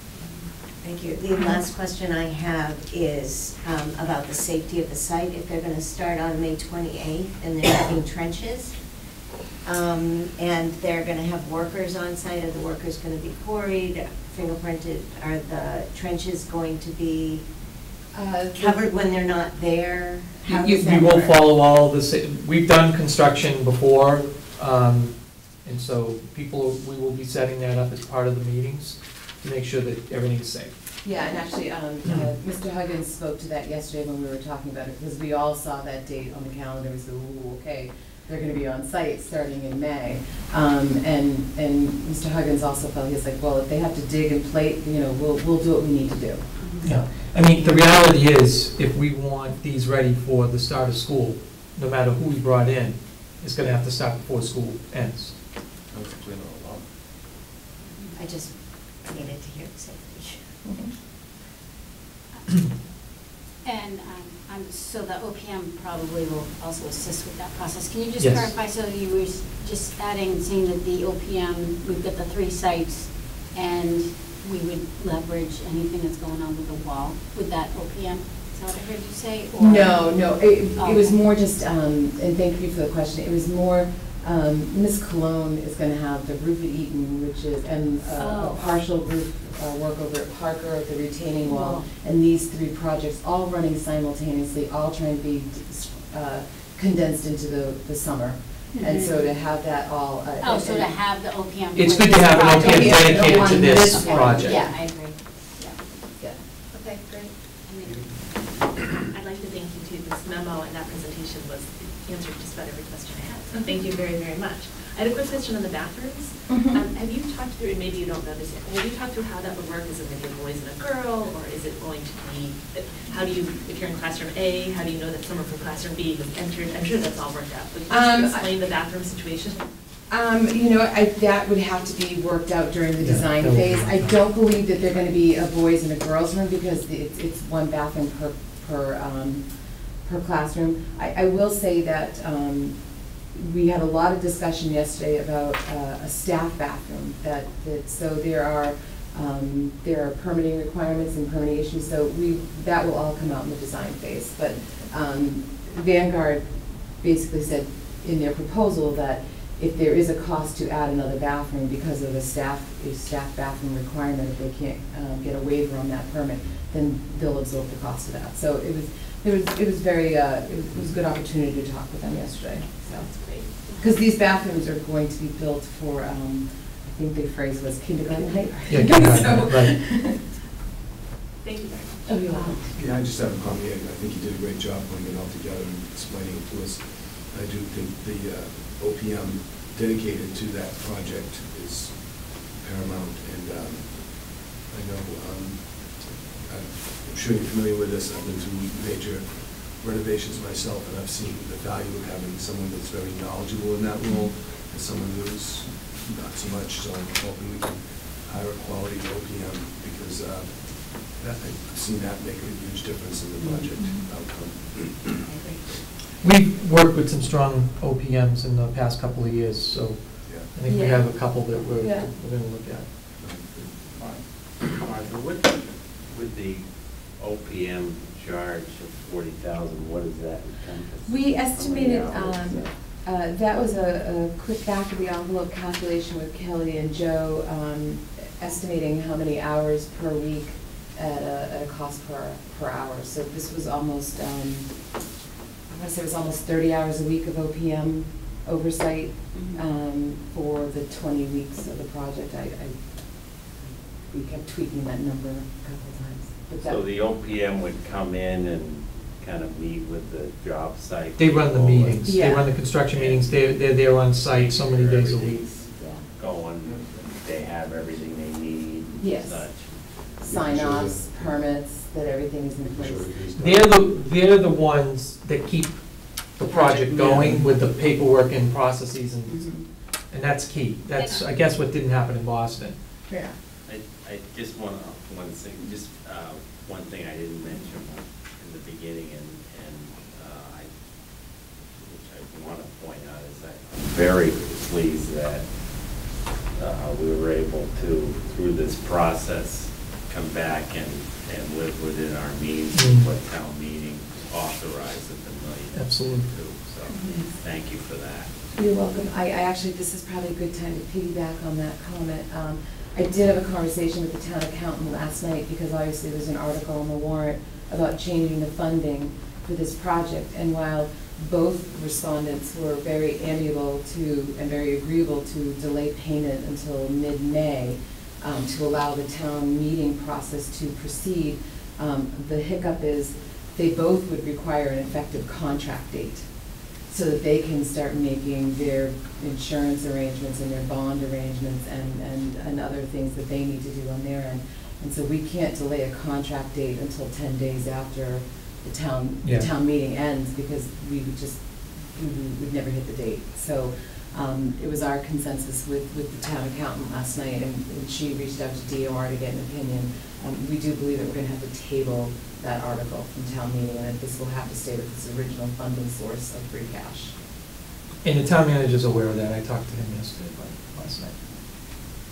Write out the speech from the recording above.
Thank you. The last question I have is um, about the safety of the site. If they're going to start on May 28th and they're having trenches, um, and they're going to have workers on site, are the workers going to be quarried, fingerprinted? Are the trenches going to be Uh, covered when they're not there? How You- does We that will work? follow all the, sa- we've done construction before, um, and so people, we will be setting that up as part of the meetings to make sure that everything's safe. Yeah, and actually, um, uh, Mr. Huggins spoke to that yesterday when we were talking about it, because we all saw that date on the calendar, we said, ooh, okay, they're gonna be on site starting in May. Um, and, and Mr. Huggins also felt, he was like, well, if they have to dig and plate, you know, we'll, we'll do what we need to do. Yeah, I mean, the reality is, if we want these ready for the start of school, no matter who we brought in, it's gonna have to start before school ends. I just needed to hear the safety. And um, um, so the OPM probably will also assist with that process. Can you just Yes. clarify, so you were s- just adding, saying that the OPM, we've got the three sites, and we would leverage anything that's going on with the wall with that OPM? Is that what I heard you say? or- No, no, it, it was more just, um, and thank you for the question, it was more, um, Ms. Cologne is gonna have the roof at Eaton, which is, and uh, a Oh. partial roof, uh, work over at Parker, at the retaining wall, Wall. and these three projects, all running simultaneously, all trying to be, uh, condensed into the, the summer. And so to have that all. uh, Oh, so to and- have the OPM. It's good to have an OPM project. Dedicated to this this one. project. Yeah, I agree, yeah. Yeah. Okay, great. I mean, I'd like to thank you too. This memo and that presentation was, answered just about every question I had. So thank you very, very much. I had a quick question on the bathrooms. Mhm. Um, Have you talked through, and maybe you don't know this yet, have you talked through how that would work? Is it maybe a boys and a girl, or is it going to be, how do you, if you're in classroom A, how do you know that someone from classroom B has entered? I'm sure that's all worked out. But can Um, you I- explain the bathroom situation? Um, you know, I, that would have to be worked out during the Yeah, design that would be phase. I don't believe that they're gonna be a boys and a girls room because it's, it's one bathroom per, per, um, per classroom. I, I will say that, um, we had a lot of discussion yesterday about, uh, a staff bathroom that, that, so there are, um, there are permitting requirements and permitting issues, so we, that will all come out in the design phase. But, um, Vanguard basically said in their proposal that if there is a cost to add another bathroom because of a staff, a staff bathroom requirement, if they can't um, get a waiver on that permit, then they'll absorb the cost of that. So it was, it was, it was very, uh, it was it was a good opportunity to talk with them yesterday, so. That's great. Because these bathrooms are going to be built for, um, I think the phrase was kindergarten height. Yeah, kindergarten So- right. Thank you very much. Oh, you're welcome. Yeah, I just have a comment, and I think you did a great job putting it all together and explaining it to us. I do think the uh, OPM dedicated to that project is paramount, and um, I know, um, I'm sure you're familiar with this, I've been through major renovations myself, and I've seen the value of having someone that's very knowledgeable in that role, and someone who's not so much, so I'm hoping we can hire a quality OPM, because uh, that- I've seen that make a huge difference in the project outcome. We've worked with some strong OPMs in the past couple of years, so Yeah. I think we have a couple that we're, Yeah. we're gonna look at. Martha, with, with the OPM charge of forty thousand, what does that encompass? We estimated, um, that? uh, that was a, a quick back of the envelope calculation with Kelly and Joe, um, estimating how many hours per week at a, at a cost per, per hour. So this was almost, um, I wanna say it was almost thirty hours a week of OPM oversight, um, for the twenty weeks of the project. I, I, we kept tweaking that number a couple of times. but that- So the OPM would come in and kind of meet with the job site? They run the people and meetings, they run the construction meetings, they're, they're there on site so many days a week. Everything's Yeah. Going, they have everything they need and Yes. such. Sign offs, permits, that everything is in place. sure. They're the, they're the ones that keep the project going with the paperwork and processes and, Mhm. and that's key. That's, I guess, what didn't happen in Boston. Yeah. I, I just want to, one thing, just, uh, one thing I didn't mention in the beginning and, and, uh, I, which I want to point out is that I'm very pleased that, uh, we were able to, through this process, come back and, and live within our means of Mm. what town meeting authorized at the million. Absolutely. two. So, thank you for that. You're welcome. I, I actually, this is probably a good time to piggyback on that comment. Um, I did have a conversation with the town accountant last night, because obviously there's an article on the warrant about changing the funding for this project. And while both respondents were very amiable to, and very agreeable to delay payment until mid-May, um, to allow the town meeting process to proceed, um, the hiccup is, they both would require an effective contract date so that they can start making their insurance arrangements and their bond arrangements and, and, and other things that they need to do on their end. And so we can't delay a contract date until ten days after the town, the town meeting ends, because we would just, we would we'd never hit the date. So, um, it was our consensus with, with the town accountant last night, and, and she reached out to DOR to get an opinion. Um, we do believe that we're gonna have to table that article from town meeting, and that this will have to stay with its original funding source of free cash. And the town manager's aware of that, I talked to him yesterday, but last night.